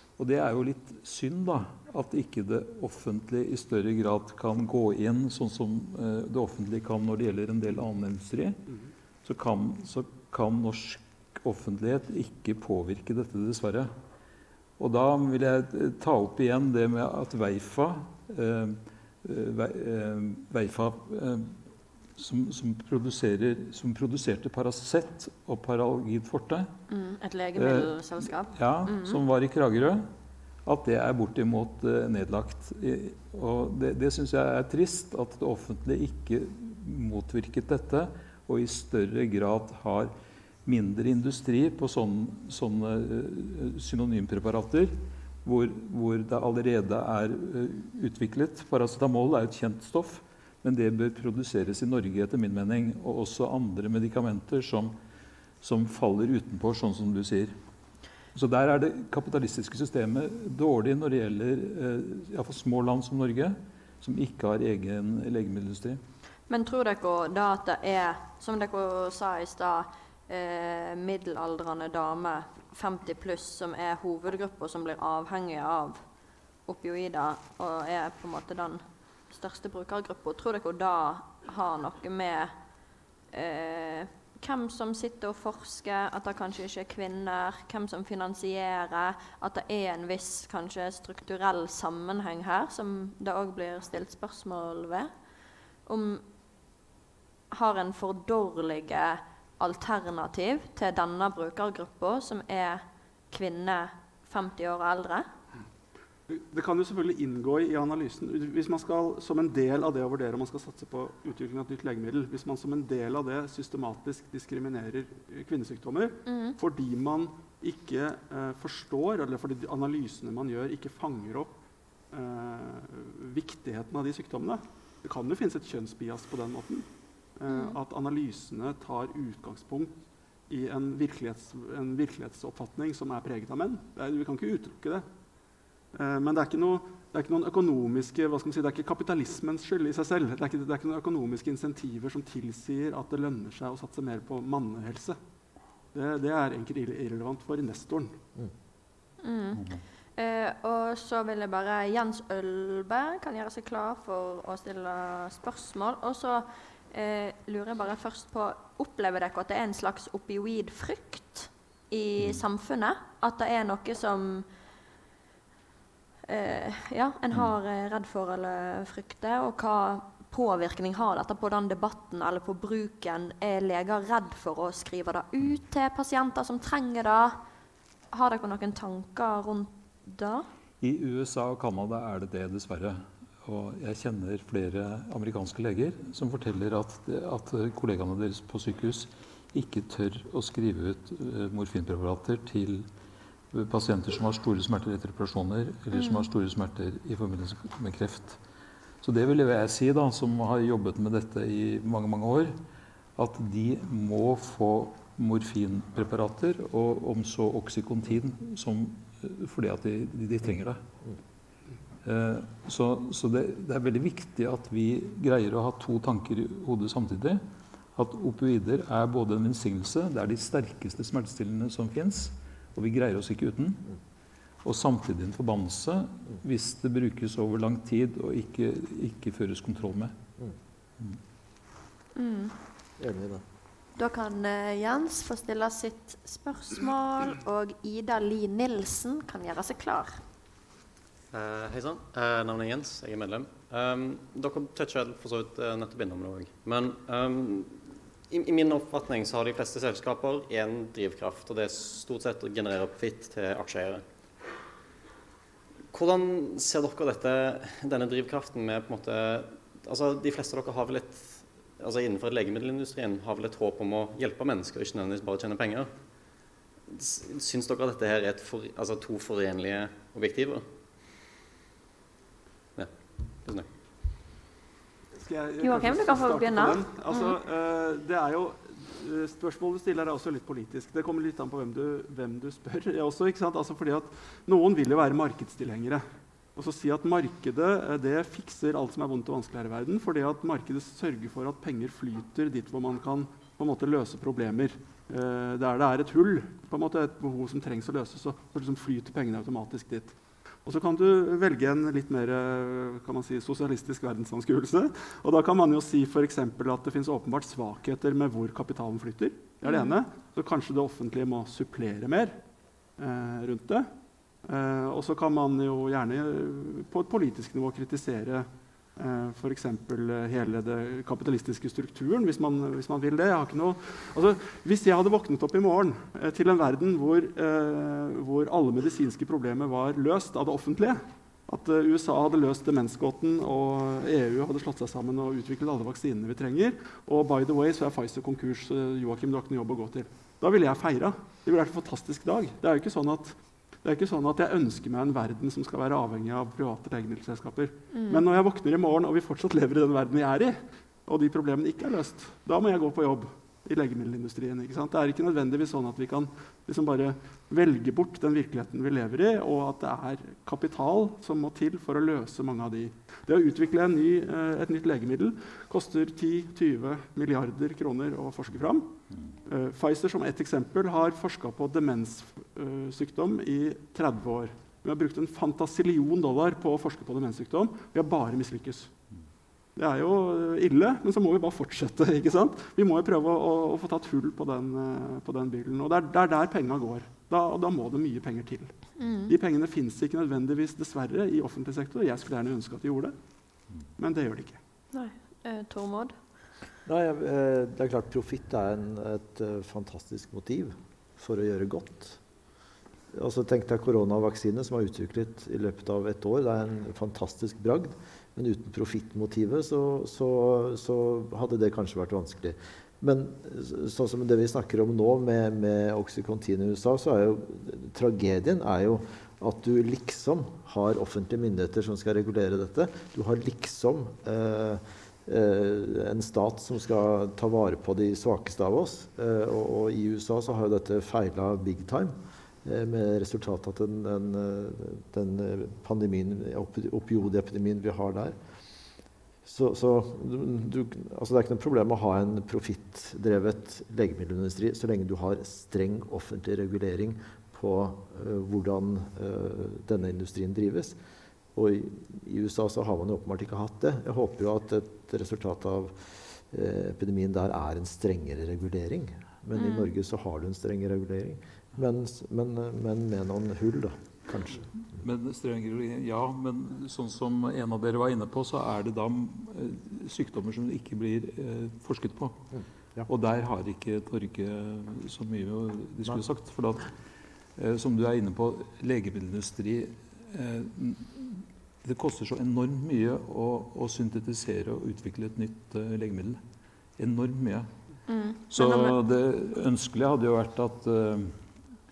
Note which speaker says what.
Speaker 1: Og det er jo litt synd da, at ikke det offentlige i større grad kan gå inn, sånn som eh, det offentlige kan når det gjelder en del annen industri. Så kan, så kan norsk offentlighet ikke påvirke dette, dessverre. Og da vil jeg eh, ta opp igjen det med at Veifa eh, eh, Veifa eh, som, som, som produserte Paracet og Paralgid forte,
Speaker 2: Mm, et legemiddelselskap?
Speaker 1: ja,
Speaker 2: Mhm.
Speaker 1: som var i Kragerø, at det er bortimot eh, nedlagt. I, og det, det syns jeg er trist, at det offentlige ikke motvirket dette og i større grad har mindre industri på sånne, sånne eh, synonympreparater hvor, hvor det allerede er eh, utviklet. Paracetamol er et kjent stoff, men det bør produseres i Norge etter min mening. Og også andre medikamenter som, som faller utenpå, sånn som du sier. Så der er det kapitalistiske systemet dårlig når det gjelder eh, små land som Norge, som ikke har egen legemiddelindustri.
Speaker 2: Men tror dere da at det er, som dere sa i stad, eh, middelaldrende damer 50 pluss som er hovedgruppa som blir avhengig av opioider, og er på en måte den største brukergruppa? Tror dere da har noe med eh, hvem som sitter og forsker, at det kanskje ikke er kvinner, hvem som finansierer, at det er en viss kanskje strukturell sammenheng her, som det òg blir stilt spørsmål ved? Om har en for dårlige alternativ til denne brukergruppa, som er kvinner 50 år og eldre?
Speaker 3: Det kan jo selvfølgelig inngå i analysen hvis man skal, som en del av det å vurdere om man skal satse på utvikling av et nytt legemiddel. Hvis man som en del av det systematisk diskriminerer kvinnesykdommer
Speaker 2: mm.
Speaker 3: fordi man ikke eh, forstår, eller fordi analysene man gjør, ikke fanger opp eh, viktigheten av de sykdommene. Det kan jo finnes et kjønnsbias på den måten. Eh,
Speaker 4: Mm.
Speaker 3: At analysene tar utgangspunkt i en, virkelighets, en virkelighetsoppfatning som er preget av menn. Det vi kan ikke utelukke det. Eh, men det er ikke, noe, det er ikke noen økonomiske, hva skal man si, det er ikke kapitalismens skyld i seg selv. Det er ikke, det er ikke noen økonomiske insentiver som tilsier at det lønner seg å satse mer på mannehelse. Det, det er egentlig irrelevant for investoren.
Speaker 2: Mm. Eh, og så vil jeg bare Jens Ølberg kan gjøre seg klar for å stille spørsmål. Og så eh, lurer jeg bare først på Opplever dere at det er en slags opioidfrykt i samfunnet? At det er noe som ja, en har eh, redd for eller frykter? Og hva påvirkning har dette på den debatten eller på bruken? Er leger redd for å skrive det ut til pasienter som trenger det? Har dere noen tanker rundt det?
Speaker 1: I USA og Canada er det det, dessverre. Og jeg kjenner flere amerikanske leger som forteller at, at kollegaene deres på sykehus ikke tør å skrive ut eh, morfinpreparater til pasienter som har store smerter etter operasjoner, eller som har store smerter i forbindelse med kreft. Så det vil jeg si, da, som har jobbet med dette i mange, mange år, at de må få morfinpreparater, og om så oksykontin, som, eh, fordi at de, de, trenger det. Eh, Så, så det, det er veldig viktig at vi greier å ha to tanker i hodet samtidig. At opioider er både en velsignelse, det er de sterkeste smertestillende som fins, og vi greier oss ikke uten. Og samtidig en forbannelse hvis det brukes over lang tid og ikke, ikke føres kontroll med.
Speaker 2: Mm.
Speaker 5: Enig i det.
Speaker 2: Da kan eh, Jens få stille sitt spørsmål, og Ida Li Nilsen kan gjøre seg klar.
Speaker 6: Uh, Hei sann. Eh, navnet er Jens. Jeg er medlem. Um, dere toucha for så vidt uh, nettopp innom det òg. Men um, i, i min oppfatning så har de fleste selskaper én drivkraft, og det er stort sett å generere profitt til aksjeeiere. Hvordan ser dere dette, denne drivkraften med på en måte altså De fleste av dere har vel et altså innenfor legemiddelindustrien har vel et håp om å hjelpe mennesker, ikke nødvendigvis bare tjene penger. Syns dere at dette her er for, altså to forenlige objektiver? Ja. Tusen takk.
Speaker 3: Skal jeg
Speaker 2: Joakim, du kan få begynne.
Speaker 3: Altså, eh, det er jo eh, Spørsmålet du stiller er også litt politisk. Det kommer litt an på hvem du, hvem du spør. Også? Altså fordi at Noen vil jo være markedstilhengere. Og så si at markedet eh, det fikser alt som er vondt og vanskelig her i verden. Fordi at markedet sørger for at penger flyter dit hvor man kan på en måte løse problemer. Eh, der det er et hull, på en måte et behov som trengs å løses, så, så liksom flyter pengene automatisk dit. Og så kan du velge en litt mer eh, kan man si, sosialistisk verdensanskuelse. Og da kan man jo si for at det finnes åpenbart svakheter med hvor kapitalen flytter. Det er det
Speaker 2: Mm.
Speaker 3: ene. Så kanskje det offentlige må supplere mer eh, rundt det. Eh, og så kan man jo gjerne eh, på et politisk nivå kritisere f.eks. hele det kapitalistiske strukturen, hvis man, hvis man vil det. Jeg noe, altså, hvis jeg hadde våknet opp i morgen eh, til en verden hvor, eh, hvor alle medisinske problemer var løst av det offentlige, at eh, USA hadde løst demensgåten og EU hadde slått seg sammen og utviklet alle vaksinene vi trenger, og by the way så er Pfizer konkurs, eh, Joakim, du har ikke noe jobb å gå til. Da ville jeg feira. Det ville vært en fantastisk dag. Det er jo ikke sånn at det er ikke sånn at jeg ønsker meg en verden som skal være avhengig av private legemiddelselskaper.
Speaker 2: Mm.
Speaker 3: Men når jeg våkner i morgen og vi fortsatt lever i den verden vi er i, og de problemene ikke er løst, da må jeg gå på jobb i legemiddelindustrien. Det er ikke nødvendigvis sånn at vi kan liksom bare velge bort den virkeligheten vi lever i, og at det er kapital som må til for å løse mange av de. Det å utvikle en ny, eh, et nytt legemiddel koster 10-20 milliarder kroner å forske fram. Uh, Pfizer som ett eksempel har forska på demenssykdom i 30 år. Vi har brukt en fantasillion dollar på å forske på demenssykdom. Vi har bare mislykkes. Det er jo eh, ille, men så må vi bare fortsette. ikke sant? Vi må jo prøve å, å, å få tatt hull på den, eh, på den bilen. Og det er, det er der penga går. Da, da må det mye penger til.
Speaker 2: Mm.
Speaker 3: De pengene fins ikke nødvendigvis dessverre i offentlig sektor. Jeg skulle gjerne ønske at de gjorde det, men det gjør de ikke.
Speaker 2: Nei. Eh, Tormod?
Speaker 5: Nei, eh, det er klart Profitt er en, et fantastisk motiv for å gjøre godt. Altså, tenk deg koronavaksine som er utviklet i løpet av et år. Det er en fantastisk bragd. Men uten profittmotivet så, så, så hadde det kanskje vært vanskelig. Men sånn som det vi snakker om nå med, med Oxycontin i USA, så er jo tragedien er jo at du liksom har offentlige myndigheter som skal regulere dette. Du har liksom eh, eh, en stat som skal ta vare på de svakeste av oss. Eh, og, og, i USA så har jo dette feila big time. Eh, med resultatet at den, den, eh, den pandemien, opioidepidemien vi har der, så, så du, altså det er ikke noe problem å ha en profittdrevet legemiddelindustri så lenge du har streng offentlig regulering på uh, hvordan uh, denne industrien drives. Og i, i, USA så har man jo åpenbart ikke hatt det. Jeg håper jo at et resultat av uh, epidemien der er en strengere regulering. Men mm. i Norge så har du en strengere regulering. Men, men, men med noen hull, da. Kanskje.
Speaker 1: Men ja, men sånn som en av dere var inne på, så er det da eh, sykdommer som ikke blir eh, forsket på. Mm, ja. Og der har ikke Torge så mye de skulle sagt. For da, eh, som du er inne på, legemiddelindustri eh, Det koster så enormt mye å, å, syntetisere og utvikle et nytt eh, legemiddel. Enormt mye. Mm. Så det ønskelige hadde jo vært at eh,